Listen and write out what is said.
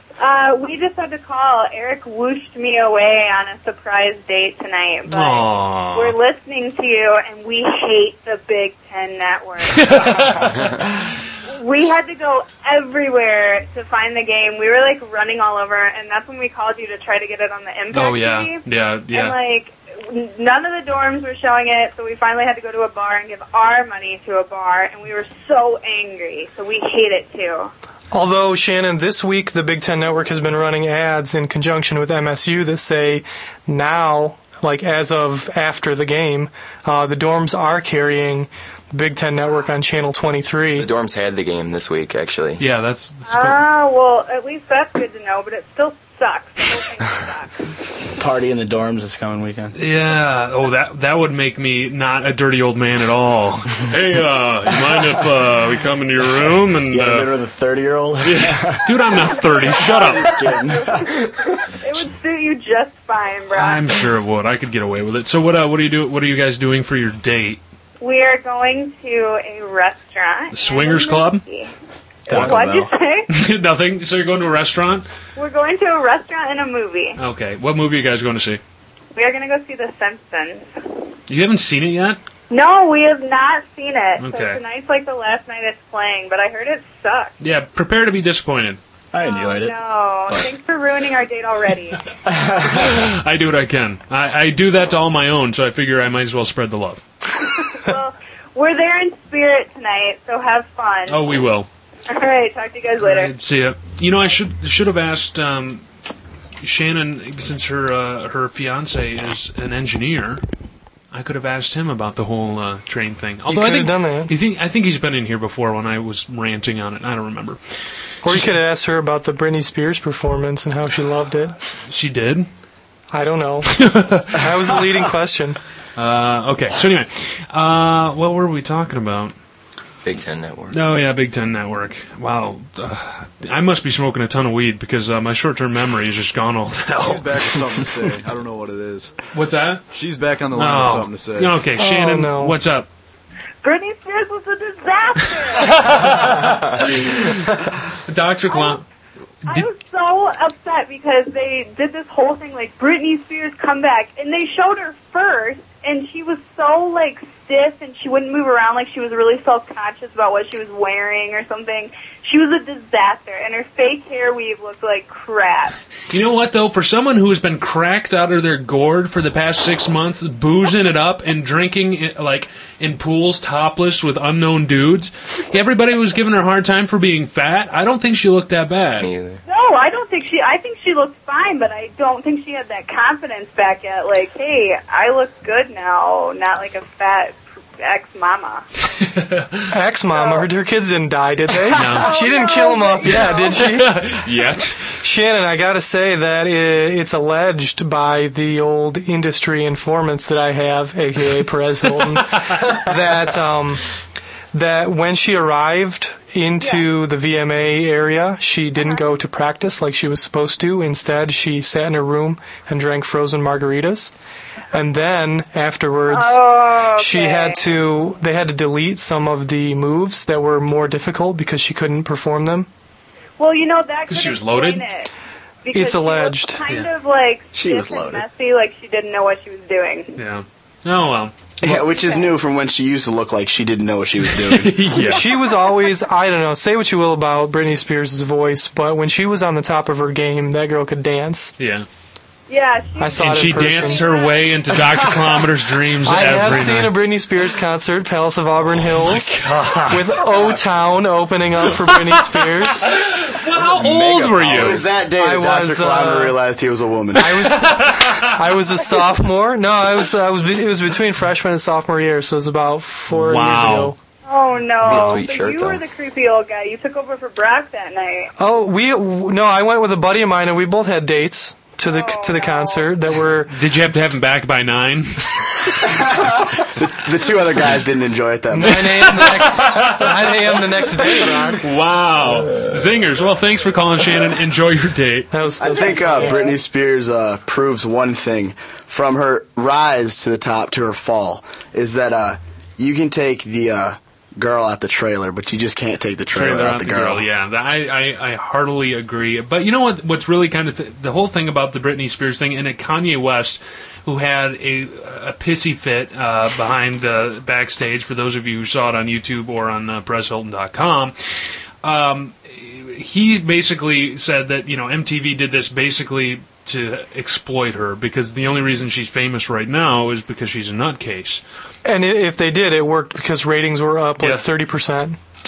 Uh, we just had to call. Eric whooshed me away on a surprise date tonight, but Aw. we're listening to you, and we hate the Big Ten Network. we had to go everywhere to find the game. We were like running all over, and that's when we called you to try to get it on the Impact Oh, yeah. TV. Yeah, yeah. And like n- none of the dorms were showing it, so we finally had to go to a bar and give our money to a bar, and we were so angry. So we hate it too. Although, Shannon, this week the Big Ten Network has been running ads in conjunction with MSU that say now, like as of after the game, uh, the dorms are carrying the Big Ten Network on Channel 23. The dorms had the game this week, actually. yeah, that's. that's Oh, well, at least that's good to know, but it still sucks. The whole thing sucks. Party in the dorms this coming weekend. yeah. Oh, that that would make me not a dirty old man at all. hey, uh, you mind if uh, we come into your room and Yeah, uh, rid of the 30 year old. dude? I'm not thirty. Shut up. It would suit you just fine, bro. I'm sure it would. I could get away with it. So what? Uh, what do you do? What are you guys doing for your date? we are going to a restaurant. Swingers in Club? Milwaukee. Taco What'd you Bell. say? Nothing. So you're going to a restaurant? We're going to a restaurant and a movie. Okay. What movie are you guys going to see? We are going to go see The Simpsons. You haven't seen it yet. No, we have not seen it. Okay. So tonight's like the last night it's playing, but I heard it sucks. Yeah. Prepare to be disappointed. I enjoyed it. No, thanks for ruining our date already. I do what I can. I, I do that to all my own, so I figure I might as well spread the love. well, we're there in spirit tonight, so have fun. Oh, we will. All right, talk to you guys later. See ya. You know, I should should have asked um, Shannon since her uh, her fiance is an engineer. I could have asked him about the whole uh, train thing. Although I could think have done that. you think I think he's been in here before when I was ranting on it. I don't remember. Or you could ask her about the Britney Spears performance and how she loved it. She did. I don't know. that was the leading question. Uh, okay. So anyway, uh, what were we talking about? Big Ten Network. Oh yeah, Big Ten Network. Wow, Ugh. I must be smoking a ton of weed because uh, my short-term memory is just gone all to She's hell. back with something to say. I don't know what it is. What's that? She's back on the line with Oh, something to say. okay, Shannon. no. What's up? Britney Spears was a disaster. Doctor Klum. I was so upset because they did this whole thing like Britney Spears comeback, and they showed her first, and she was so like stiff, and she wouldn't move around, like she was really self conscious about what she was wearing or something. She was a disaster, and her fake hair weave looked like crap. You know what though? For someone who has been cracked out of their gourd for the past six months, boozing it up and drinking it, like in pools, topless with unknown dudes, everybody was giving her a hard time for being fat. I don't think she looked that bad. Me either. No, No, I don't think she. I think she looked fine, but I don't think she had that confidence back yet. Like, hey, I look good now, not like a fat ex mama. Ex mama, her, her kids didn't die, did they? No. She didn't kill them off. Yeah, did she? Yet. Shannon, I gotta say that i it's alleged by the old industry informants that I have, aka Perez Hilton, that um, that when she arrived into the VMA area, she didn't go to practice like she was supposed to. Instead, she sat in her room and drank frozen margaritas. And then afterwards, she had to they had to delete some of the moves that were more difficult because she couldn't perform them. Well, you know that could Because she was explain loaded? It, because It's she looked alleged. Kind of like She was stiff and loaded. messy, like she didn't know what she was doing. Yeah. Oh well. Yeah, which is new from when she used to look like she didn't know what she was doing. Yeah. She was always I don't know, say what you will about Britney Spears' voice, but when she was on the top of her game, that girl could dance. Yeah. Yeah, she, I saw And it in she person. danced her way into Dr. Kilometer's dreams I have every seen night. a Britney Spears concert, Palace of Auburn Hills, with O Town opening up for Britney Spears. How old were It you? was that day I that Dr. was, Clown uh, realized he was a woman. I was I was a sophomore. No, I was I was it was between freshman and sophomore year, so it was about four years Wow. ago. oh no! Be a sweet so shirt, you though. were the creepy old guy. You took over for Brock that night. Oh, we no, I went with a buddy of mine, and we both had dates to the to the concert that were Did you have to have him back by nine? the two other guys didn't enjoy it that much. 9 a.m. the next 9 a.m. the next day. Ron. Wow. Zingers. Well, thanks for calling, Shannon. Enjoy your date. That was, that I was think uh, Britney Spears uh, proves one thing from her rise to the top to her fall is that uh, you can take the uh, girl out the trailer, but you just can't take the trailer, Trailer out, out the, girl. Yeah, that- I, I, I heartily agree. But you know what? What's really kind of th- the whole thing about the Britney Spears thing, and a Kanye West who had a a pissy fit uh, behind uh, backstage. For those of you who saw it on YouTube or on uh, PressHilton.com. Um, he basically said that you know MTV did this basically to exploit her because the only reason she's famous right now is because she's a nutcase. And i- if they did, it worked because ratings were up Yeah. like thirty percent.